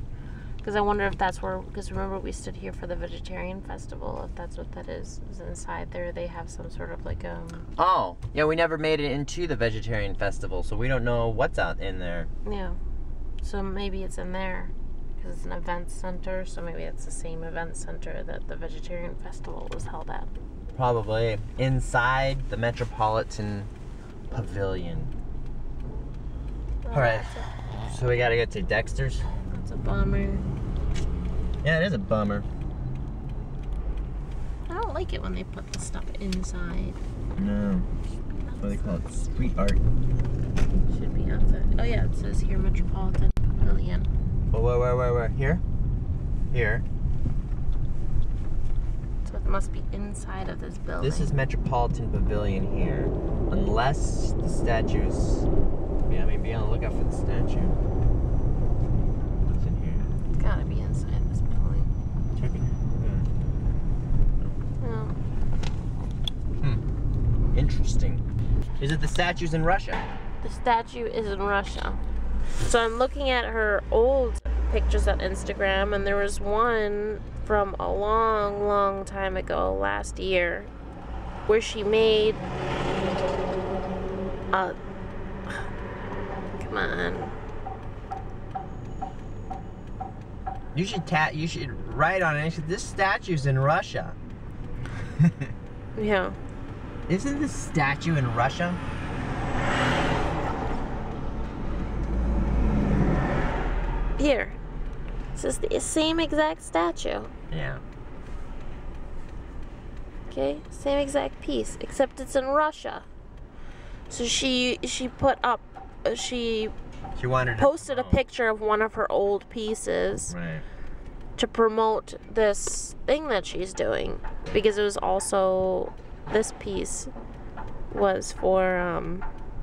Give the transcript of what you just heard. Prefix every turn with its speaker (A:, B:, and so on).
A: Because I wonder if that's where. Because remember we stood here for the vegetarian festival. If that's what that is, is inside there they have some sort of like um.
B: Oh, yeah, we never made it into the vegetarian festival, so we don't know what's out in there.
A: Yeah. So maybe it's in there. Because it's an event center, so maybe it's the same event center that the vegetarian festival was held at.
B: Probably inside the Metropolitan Pavilion. All right. So we gotta go to Dexter's.
A: That's a bummer.
B: Yeah, it is a bummer.
A: I don't like it when they put the stuff inside.
B: No. What do they call it? Street art.
A: Should be outside. Oh yeah, it says here Metropolitan Pavilion.
B: Oh, where, where, where, where? Here? Here.
A: So it must be inside of this building.
B: This is Metropolitan Pavilion here. Unless the statues. Yeah, I mean, be on the lookout for the statue. What's in here?
A: It's gotta be inside this building.
B: Check it.
A: Oh.
B: Hmm. Interesting. Is it the statues in Russia?
A: The statue is in Russia. So I'm looking at her old pictures on Instagram, and there was one from a long, long time ago, last year, where she made a. Come on.
B: You should tat. You should write on it. This statue's in Russia.
A: Yeah.
B: Isn't this statue in Russia?
A: Here. This is the same exact statue.
B: Yeah.
A: Okay, same exact piece, except it's in Russia. So she she put up, uh, she
B: She wanted to
A: posted a picture of one of her old pieces
B: Right.
A: to promote this thing that she's doing because it was also this piece was for um,